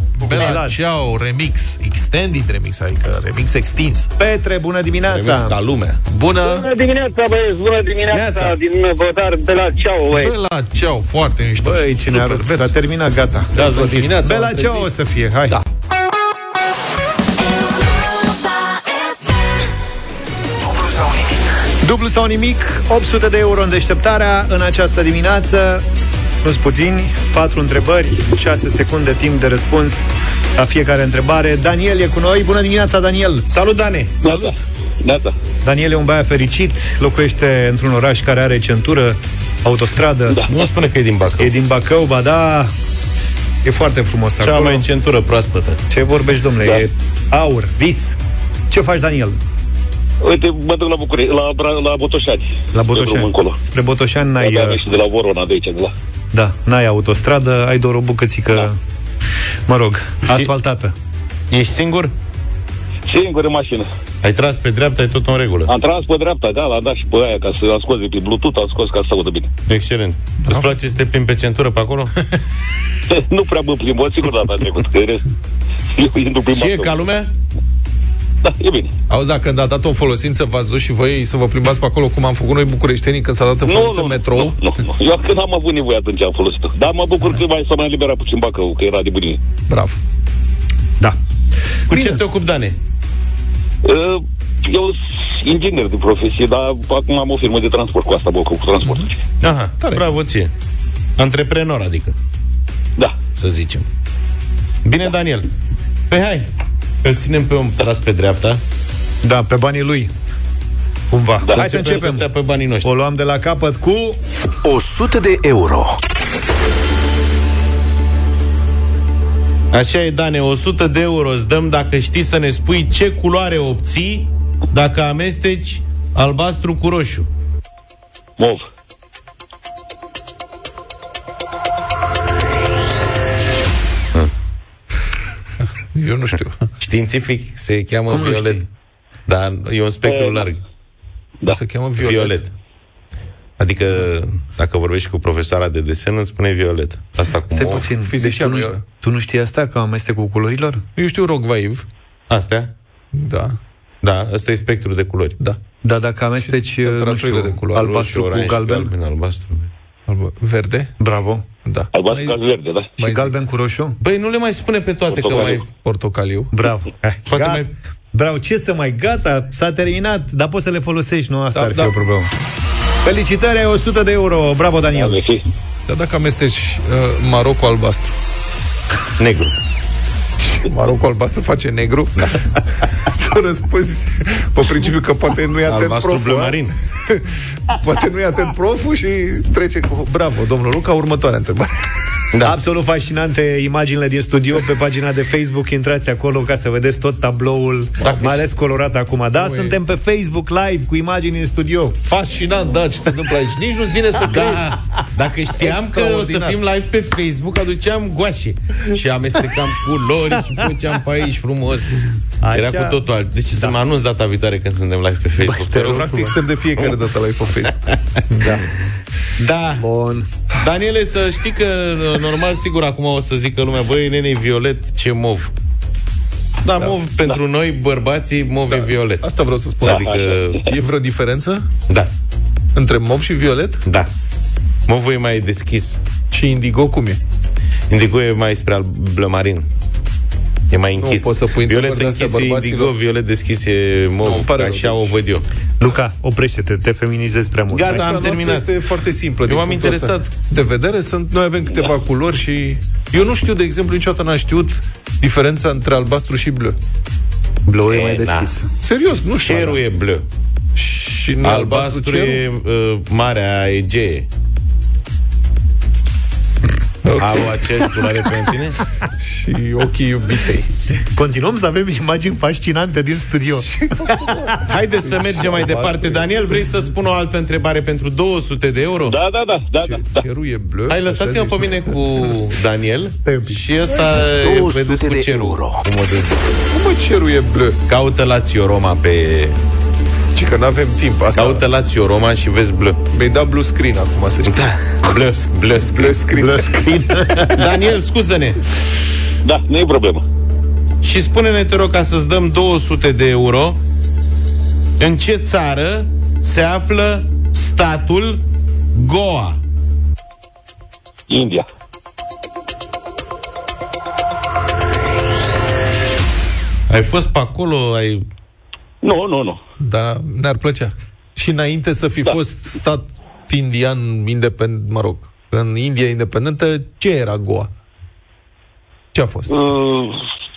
Bela, ciao, remix, extended remix, adică remix extins. Petre, bună Remix dimineața! ca lumea. Bună! Bună dimineața, băieți, bună dimineața Neața. din da- Vădar de la Ceau, băi. Bela, ciao, foarte mișto. Băi, cine Super, ar... vers. S-a terminat, gata. Da, bună dimineața, Bela, am ce o să fie? Hai! Da. Dublu sau nimic, 800 de euro în deșteptarea în această dimineață. nu puțini, patru întrebări, 6 secunde timp de răspuns la fiecare întrebare. Daniel e cu noi. Bună dimineața, Daniel! Salut, Dane! Salut! Da, da. Daniel e un băiat fericit, locuiește într-un oraș care are centură, autostradă, da. Nu spune că e din Bacău. e din Bacău, ba da, e foarte frumos Cea acolo. mai în centură proaspătă. Ce vorbești, domnule? Da. E aur, vis. Ce faci, Daniel? Uite, mă duc la București, la, Bra- la Botoșani. La De drum Botoșani. încolo. Spre Botoșani n-ai, Da, da, uh, și de la Vorona, de aici, de la... da, n-ai autostradă, ai doar o bucățică, da. mă rog, asfaltată. Ești singur? Singur în mașină. Ai tras pe dreapta, e tot în regulă. Am tras pe dreapta, da, l-am dat și pe aia ca să a scos de pe Bluetooth, a scos ca să audă bine. Excelent. Îți place să te plimbi pe centură pe acolo? Ah, da. nu prea mă plimb, o singură dată am trecut, că în rest, eu intru prin Ce e Bacău. ca lumea? Da, e bine. Auzi, dacă în data o folosință v-ați dus și voi să vă plimbați pe acolo, cum am făcut noi bucureștenii când s-a dat în Nu, folosință nu, metrou, nu, nu, nu, Eu când am avut nevoie atunci am folosit-o. Dar mă bucur că mai s-a mai eliberat puțin Bacău, că era de bunie. bravo. Da. Cu ce te ocupi, Dane? Uh, Eu sunt inginer de profesie, dar acum am o firmă de transport, cu asta mă ocup cu transportul. Aha, Tare. bravo ție. Antreprenor, adică, Da. să zicem. Bine, Daniel. Păi hai, îl ținem pe om tras pe dreapta. Da, pe banii lui. Cumva. Da, Hai să Să stea începem. pe banii noștri. O luăm de la capăt cu 100 de euro. Așa e, Dane, 100 de euro îți dăm dacă știi să ne spui ce culoare obții dacă amesteci albastru cu roșu. Mov. Eu nu știu. Științific se cheamă Cum Cum nu violet. știi? Dar e un spectru Păi, E, larg. Da. Se cheamă Violet. violet. violet. Adică, dacă vorbești cu profesoara de desen, îți spune violet. Asta cu Stai mov. puțin, fi deci deși tu, nu, eu. tu nu știi asta, că amestecul culorilor? Eu știu Rogvaiv. Astea? Da, Da, ăsta e spectru de culori. da. Da, dacă amesteci, nu știu, de culoare, albastru Roșu, cu oranj, galben, galben, albastru. Albă. Verde, bravo, da. Albastru Mai- ca verde, da? și Mai zic. galben cu roșu, Băi, nu le mai spune pe toate că Portocaliu. mai... Portocaliu. bravo. Poate Gata. mai- Bravo, ce să mai, gata, s-a terminat, dar poți să le folosești, nu? Asta Da, ar fi da. o problemă. Felicitări, ai 100 de euro, bravo, Da, Daniel. mersi. Dar dacă amesteci uh, maro cu albastru, Negru. Da. maro cu albastru face negru, tu răspunzi pe principiu că poate nu e atent Albastru proful, a? blămarin. poate nu e atent proful și trece cu... Bravo, domnul Luca, următoarea întrebare. Da. Absolut fascinante imaginile din studio pe pagina de Facebook. Intrați acolo ca să vedeți tot tabloul, Dacă mai ales colorat acum. Da, Ui. suntem pe Facebook Live cu imagini în studio. Fascinant, da, ce se întâmplă aici. Nici nu-ți vine să crezi. Da. Dacă știam că o să fim live pe Facebook, aduceam goașe și amestecam culori și făceam pe aici frumos. Așa... Era cu totul alt. Deci da. să mă anunț data viitoare când suntem live pe Facebook. Bă, te rog, practic suntem de fiecare dată live pe Facebook. da. Da. Bun. Daniele, să știi că uh, normal, sigur, acum o să zică lumea, băi, nene, violet, ce mov. Da, da. mov da. pentru noi, bărbații, mov da. e violet. Asta vreau să spun. Da. Adică... E vreo diferență? Da. Între mov și violet? Da. Movul e mai deschis. Și indigo cum e? Indigo e mai spre alb marin. E mai închis. Nu, poți să pui violet întrebări de-astea închis e indigo, bărbaților. violet deschis e Nu, îmi mov. pare rău, așa o deci. văd eu. Luca, oprește-te, te feminizezi prea mult. Gata, Asta am noastră terminat. este foarte simplă. Eu din m-am punctul interesat. ăsta De vedere, sunt, noi avem câteva da. culori și... Eu nu știu, de exemplu, niciodată n-am știut diferența între albastru și bleu. Blou e mai E, na. deschis. Serios, nu știu. Cerul e bleu. Și în albastru, Albastru cerul? e uh, Marea Egee. Au acest culoare pentru tine? Și ochii iubitei. Continuăm să avem imagini fascinante din studio. Haideți să mergem mai departe. Daniel, vrei să spun o altă întrebare pentru 200 de euro? Da, da, da, da, da. da. Cerul e bleu. Hai, așa lăsați-mă zici pe tu. mine cu Daniel Stai un pic. Și ăsta e, 200 vedeți cu de cerul euro. cum o dezvolt. Cum mă, cerul e bleu? Caută Lazio Roma pe... Ci că n-avem timp. Asta Caută Lazio Roma și vezi bleu. Mi-ai dat blue screen acum, să știi. Da. Bleu, bleu, Blue screen. Blue screen. Daniel, scuză-ne Da, nu e problemă. Și spune-ne, te rog, ca să-ți dăm 200 de euro În ce țară se află statul Goa? India. Ai fost pe acolo, ai... Nu, nu, nu. da, ne-ar plăcea. Și înainte să fi da. fost stat indian independent, mă rog, în India independentă, ce era Goa? Ce a fost? Uh,